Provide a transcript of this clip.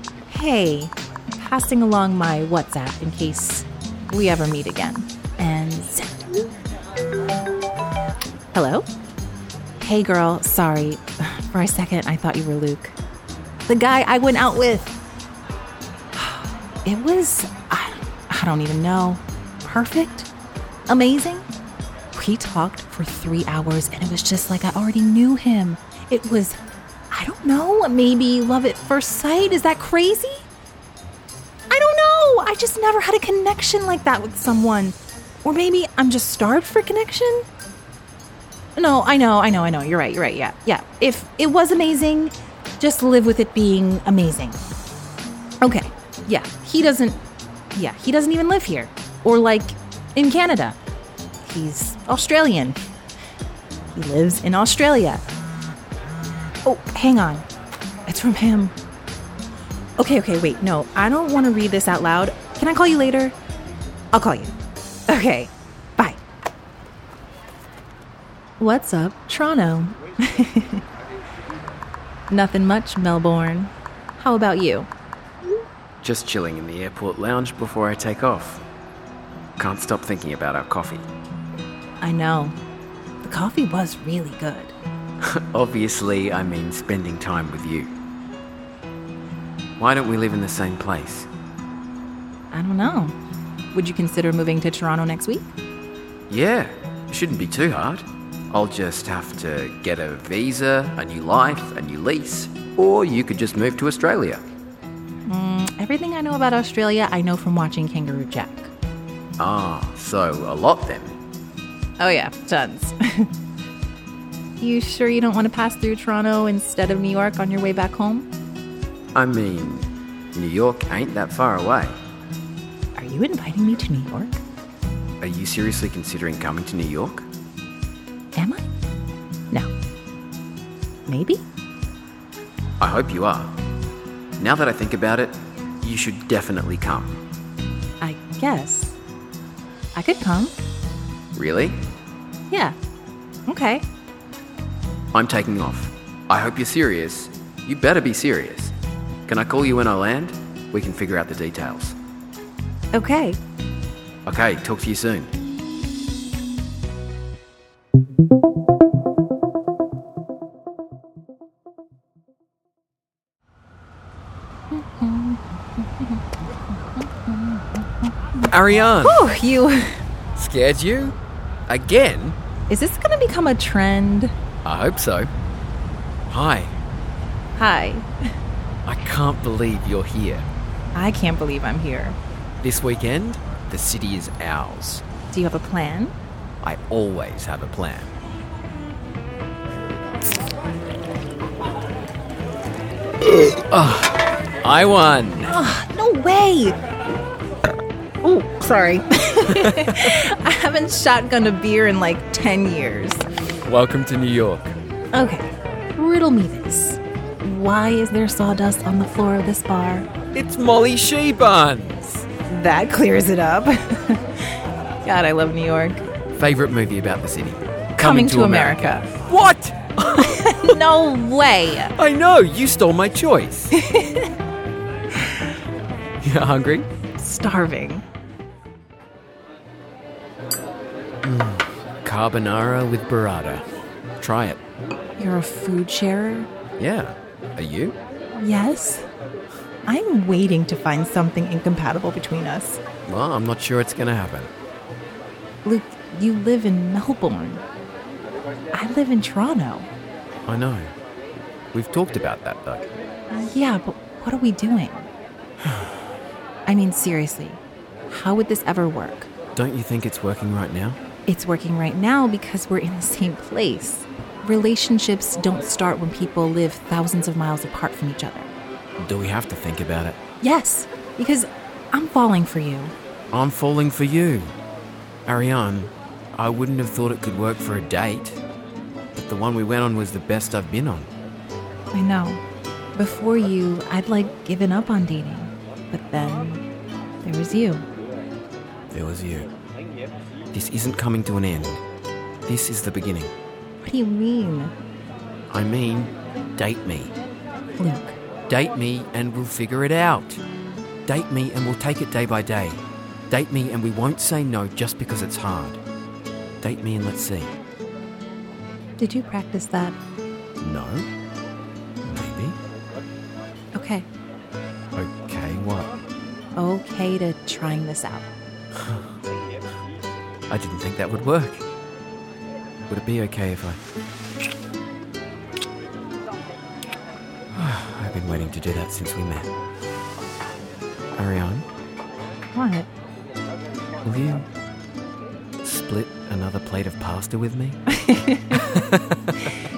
Hey, passing along my WhatsApp in case we ever meet again. And send. Hello? Hey girl, sorry. For a second, I thought you were Luke. The guy I went out with. It was, I, I don't even know, perfect? Amazing? We talked for three hours and it was just like I already knew him. It was, I don't know, maybe love at first sight? Is that crazy? I don't know. I just never had a connection like that with someone. Or maybe I'm just starved for connection? No, I know, I know, I know. You're right, you're right. Yeah, yeah. If it was amazing, just live with it being amazing. Okay, yeah. He doesn't, yeah, he doesn't even live here. Or like in Canada. He's Australian. He lives in Australia. Oh, hang on. It's from him. Okay, okay, wait. No, I don't want to read this out loud. Can I call you later? I'll call you. Okay, bye. What's up, Toronto? Nothing much, Melbourne. How about you? Just chilling in the airport lounge before I take off. Can't stop thinking about our coffee. I know. The coffee was really good. Obviously, I mean spending time with you. Why don't we live in the same place? I don't know. Would you consider moving to Toronto next week? Yeah, it shouldn't be too hard. I'll just have to get a visa, a new life, a new lease, or you could just move to Australia. Everything I know about Australia, I know from watching Kangaroo Jack. Ah, so a lot then. Oh, yeah, tons. you sure you don't want to pass through Toronto instead of New York on your way back home? I mean, New York ain't that far away. Are you inviting me to New York? Are you seriously considering coming to New York? Am I? No. Maybe? I hope you are. Now that I think about it, you should definitely come. I guess. I could come. Really? Yeah. Okay. I'm taking off. I hope you're serious. You better be serious. Can I call you when I land? We can figure out the details. Okay. Okay, talk to you soon. Ariane! Oh, you. Scared you? Again? Is this going to become a trend? I hope so. Hi, Hi. I can't believe you're here. I can't believe I'm here. This weekend, the city is ours. Do you have a plan? I always have a plan. Ah, I won! No way! Oh, sorry. I haven't shotgunned a beer in like 10 years. Welcome to New York. Okay, riddle me this. Why is there sawdust on the floor of this bar? It's Molly Sheebuns! That clears it up. God, I love New York. Favorite movie about the city? Coming, What? no way! I know, you stole my choice. you hungry? Starving. Carbonara with burrata. Try it. You're a food sharer? Yeah. Are you? Yes. I'm waiting to find something incompatible between us. Well, I'm not sure it's going to happen. Luke, you live in Melbourne. I live in Toronto. I know. We've talked about that, though. Yeah, but what are we doing? I mean, seriously, how would this ever work? Don't you think it's working right now? It's working right now because we're in the same place. Relationships don't start when people live thousands of miles apart from each other. Do we have to think about it? Yes, because I'm falling for you. I'm falling for you. Ariane, I wouldn't have thought it could work for a date. But the one we went on was the best I've been on. I know. Before you, I'd like given up on dating. But then there was you. There was you. This isn't coming to an end. This is the beginning. What do you mean, I mean, date me. Luke? Date me and we'll figure it out. Date me and we'll take it day by day. Date me and we won't say no just because it's hard. Date me and let's see. Did you practice that? No? Maybe? Okay. Okay, what? Okay to trying this out. I didn't think that would work. Would it be okay if I. I've been waiting to do that since we met. Ariane, What? will you split another plate of pasta with me?